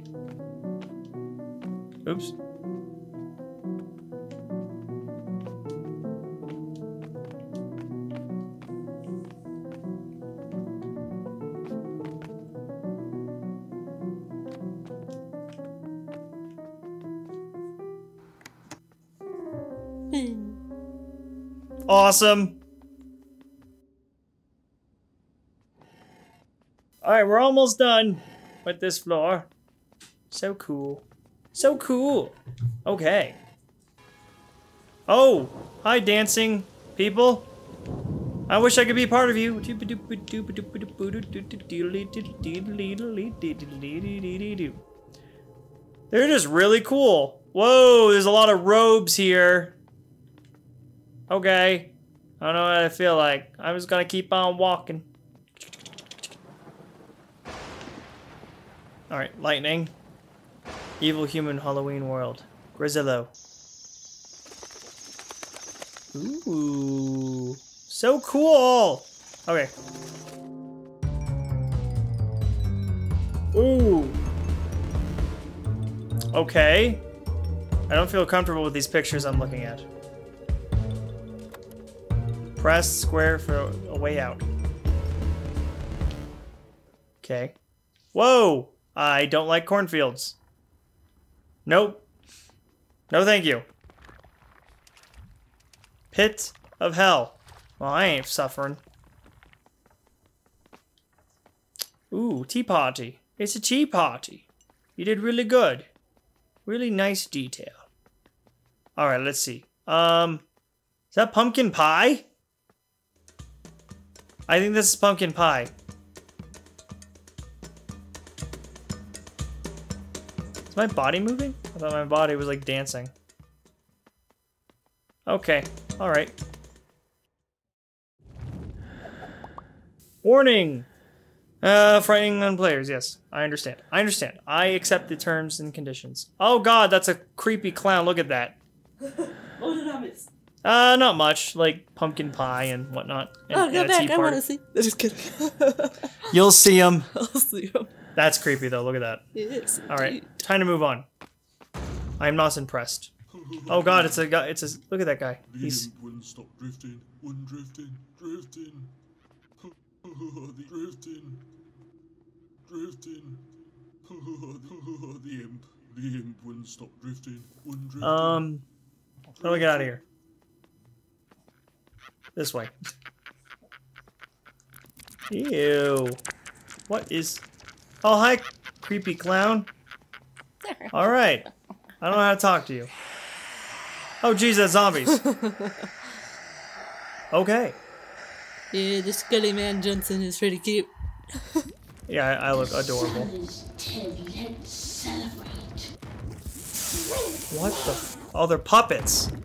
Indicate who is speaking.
Speaker 1: Oops. Awesome. Alright, we're almost done with this floor. So cool. So cool. Okay. Oh, hi dancing people. I wish I could be part of you. They're just really cool. Whoa, there's a lot of robes here. Okay. I don't know what I feel like. I'm just gonna keep on walking. Alright, lightning. Evil human Halloween world. Grizzlo. Ooh. So cool! Okay. Ooh. Okay. I don't feel comfortable with these pictures I'm looking at. Press square for a way out. Okay. Whoa! I don't like cornfields. Nope. No thank you. Pit of hell. Well, I ain't suffering. Ooh, tea party. It's a tea party. You did really good. Really nice detail. Alright, let's see. Um, is that pumpkin pie? I think this is pumpkin pie. Is my body moving? I thought my body was like dancing. Okay, alright. Warning! Uh, frightening on players, yes. I understand. I understand. I accept the terms and conditions. Oh god, that's a creepy clown. Look at that.
Speaker 2: What did I miss?
Speaker 1: Uh, not much. Like pumpkin pie and whatnot. And,
Speaker 2: Oh, go
Speaker 1: and a
Speaker 2: back. I want to
Speaker 1: party.
Speaker 2: see. I'm just kidding.
Speaker 1: You'll see him.
Speaker 2: I'll see him.
Speaker 1: That's creepy though. Look at that.
Speaker 2: Yes.
Speaker 1: Alright, time to move on. I am not impressed. Oh god, it's a guy. It's a. Look at that guy. He's.
Speaker 3: Wouldn't stop drifting, wouldn't drifting, drifting. the drifting, drifting. the imp, the imp wouldn't stop drifting, wouldn't drifting.
Speaker 1: Um. How do I get out of here? This way. Ew. What is. Oh, hi, creepy clown. Alright. I don't know how to talk to you. Oh, geez, that's zombies. Okay.
Speaker 2: Yeah, the Scully Man Johnson is pretty cute.
Speaker 1: Yeah, I, I look adorable. What the? F- oh, they're puppets.